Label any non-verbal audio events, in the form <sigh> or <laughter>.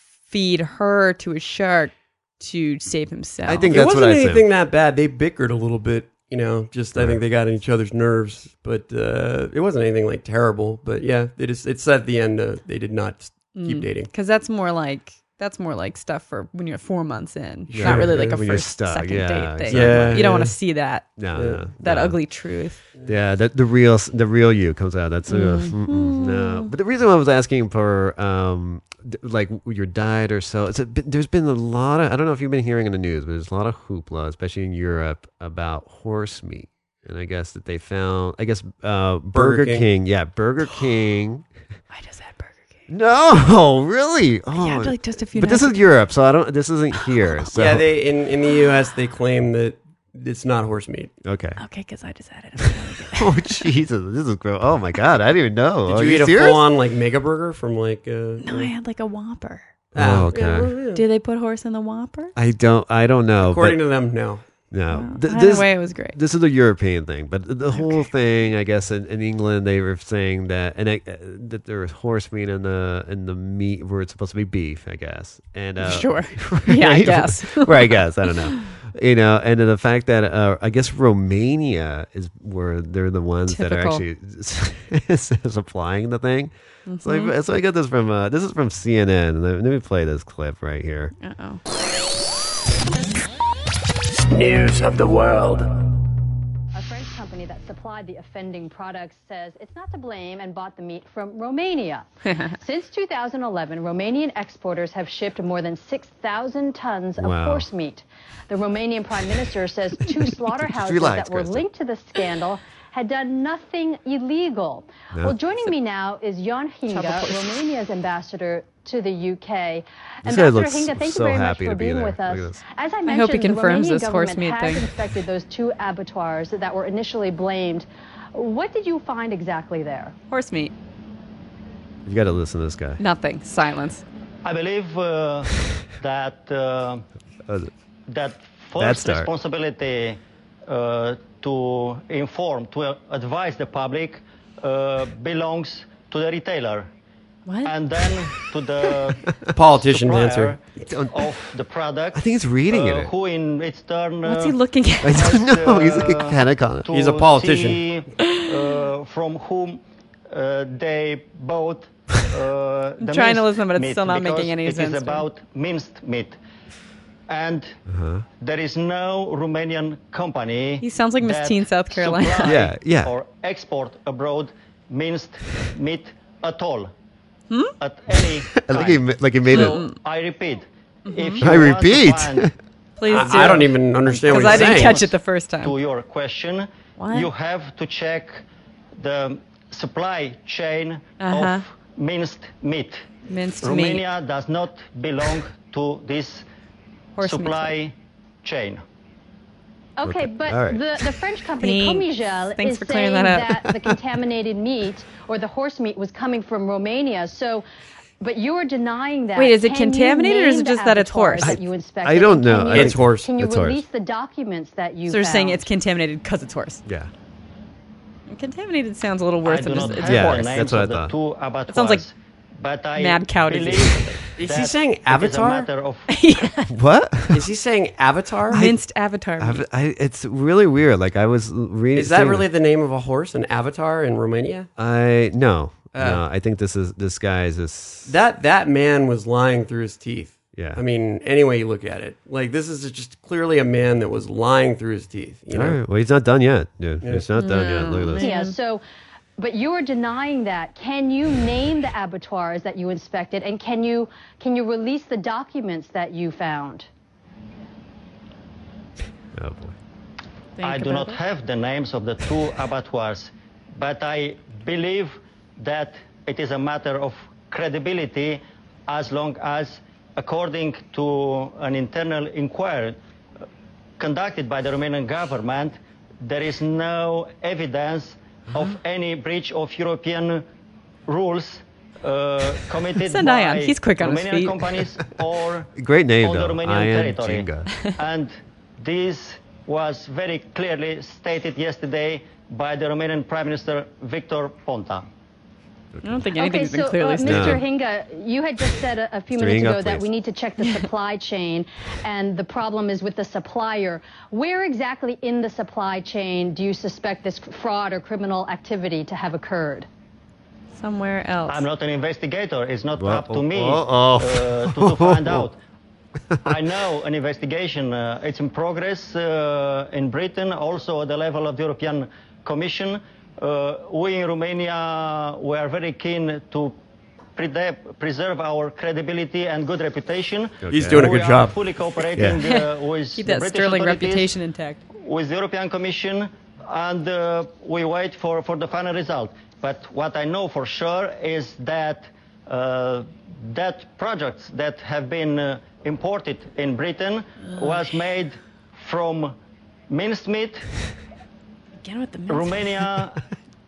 feed her to a shark to save himself. I think it that's what wasn't I anything said. that bad. They bickered a little bit, you know. Just I think they got on each other's nerves, but uh, it wasn't anything like terrible. But yeah, they just it said at the end uh, they did not s- keep dating. because Mm. that's more like that's more like stuff for when you're four months in. It's Yeah. Not really like a When you're first stuck, second yeah, date thing. exactly. Yeah, you don't want yeah. to see that No, Yeah. no, that no. ugly truth. Yeah, the, the real the real you comes out. That's uh, mm-mm, no. But the reason I was asking for um d- like your diet or so, it's a, bit- there's been a lot of I don't know if you've been hearing in the news, but there's a lot of hoopla, especially in Europe, about horse meat. And I guess that they found I guess uh, Burger, Burger King. King. yeah, <gasps> Burger King. I just had Burger King. No, <laughs> really? Oh, yeah, like just a few. but this is Europe, so I don't. This isn't here. So Yeah, they in in the U.S. they claim that it's not horse meat. okay. <laughs> okay because I just had it. <laughs> Oh Jesus, this is gross. Oh my God, I didn't even know. Did Are you, eat serious? a full on like mega burger from like? Uh, no, I had like a Whopper. Oh, Ah, okay. yeah, well, yeah. Do they put horse in the Whopper? Oh, I don't. I don't know. but- According to them, no. No, Th- Either this way, it was <laughs> great. this is a European thing, but the- the whole thing, I guess, in, in England they were saying that and I, uh, that there was horse meat in the in the meat where it's supposed to be beef, I guess, and uh, <laughs> Sure. <laughs> Yeah, I right? guess. <laughs> or I guess I don't know, you know, and then the fact that uh, I guess Romania is where they're the ones that are actually <laughs> supplying the thing. So, Mm-hmm. I, so I got this from uh, this is from CNN. Let, let me play this clip right here. Uh oh. News of the world. A French company that supplied the offending products says it's not to blame and bought the meat <laughs> from Romania. Since 2011, Romanian exporters have shipped more than 6,000 tons of Wow. horse meat. The Romanian prime <laughs> minister says two slaughterhouses relax, that were Kristen. linked to the scandal had done nothing illegal. Well, joining me now is Jan Hinga, Romania's ambassador to the UK. guy ambassador looks Hinga, thank so you very happy much to for be being there. with Look at us. this. As I I mentioned, hope he the confirms Romanian this horse government meat has thing. inspected those two abattoirs that were initially blamed. What did you find exactly there? Horse meat. You got to listen to this <laughs> guy. Nothing. Silence. I believe <laughs> uh, that uh, Uh, That that first start. responsibility uh, to inform, to advise the public, uh, belongs to the retailer, What? and then to <laughs> the Politician's supplier answer. of the product. I think he's reading uh, it. Who, in its turn, What's he uh, looking I at? don't But, know. He's like a uh, kind of con- to He's a politician. see, uh, from whom uh, they bought. <laughs> Uh, the trying to minced listen, but it's meat, still not because making any sense It to is me. about minced meat, and Uh-huh. there is no Romanian company. He sounds like Miss that Teen South Carolina. <laughs> supply <laughs> Yeah, yeah. Or export abroad minced meat at all, Hmm? at <laughs> any I think he time. ma- like he made it. So, I repeat. If Hmm. I you want to repeat. <laughs> find Please do. I, I don't even understand what because he's I didn't saying. catch it the first time. to your question, What? you have to check the supply chain Uh-huh. of minced meat. Minced meat. Romania does not belong to this Horse meat. supply chain. Okay, but All right. the, the French company Thanks. Comigel Thanks is for saying clearing that up. <laughs> the contaminated meat or the horse meat was coming from Romania. So, but you are denying that. Wait, is it Can you contaminated or is name it just the that it's abattoir horse? that you inspected? I don't And know. Can I you, think- It's horse. Can you It's horse. release the documents that you? So they're saying found? it's contaminated because it's horse. Yeah. Contaminated sounds a little I worse do than just not it's have Yeah, the horse. that's names what I of the thought. two abattoirs. sounds like but I mad cow disease. believe Is he that saying it is a avatar? matter of- What? <laughs> Is he saying Avatar? Minced avatar. meat. I've, I, it's really weird. Like I was l- reading. Is that seeing- really the name of a horse, an Avatar in Romania? I no, Oh. no. I think this is this guy is this. That that man was lying through his teeth. Yeah. I mean, any way you look at it, like this is just clearly a man that was lying through his teeth. You All know. right. Well, he's not done yet, dude. He's not done yet. Look at this. Yeah. So, but you are denying that. Can you name the abattoirs that you inspected, and can you can you release the documents that you found? Oh boy. Think I do about not it. have the names of the <laughs> two abattoirs, but I believe that it is a matter of credibility as long as, according to an internal inquiry uh, conducted by the Romanian government, there is no evidence Uh-huh. of any breach of European rules <laughs> uh, committed Send by Ion. He's quick on his Romanian feet. companies or <laughs> Great name, on the though. Romanian Ion territory. Jinga. <laughs> and this was very clearly stated yesterday by the Romanian Prime Minister Victor Ponta. I don't think anything's okay, been so, clearly uh, stated. Mr. No. Hinga, you had just said a, a few Mr. minutes Hinga, ago that please. we need to check the <laughs> supply chain, and the problem is with the supplier. Where exactly in the supply chain do you suspect this fraud or criminal activity to have occurred? Somewhere else. I'm not an investigator. It's not Well, up to me oh, oh. uh, to, to find out. I know an investigation. Uh, it's in progress uh, in Britain, also at the level of the European Commission. Uh, we in Romania were very keen to prede- preserve our credibility and good reputation. He's doing a We good are job. fully cooperating <laughs> Yeah. uh, with Keep the that British sterling authorities reputation intact. with the European Commission, and uh, we wait for, for the final result. But what I know for sure is that uh, that projects that have been uh, imported in Britain was made from minced meat. Again with the minced Romania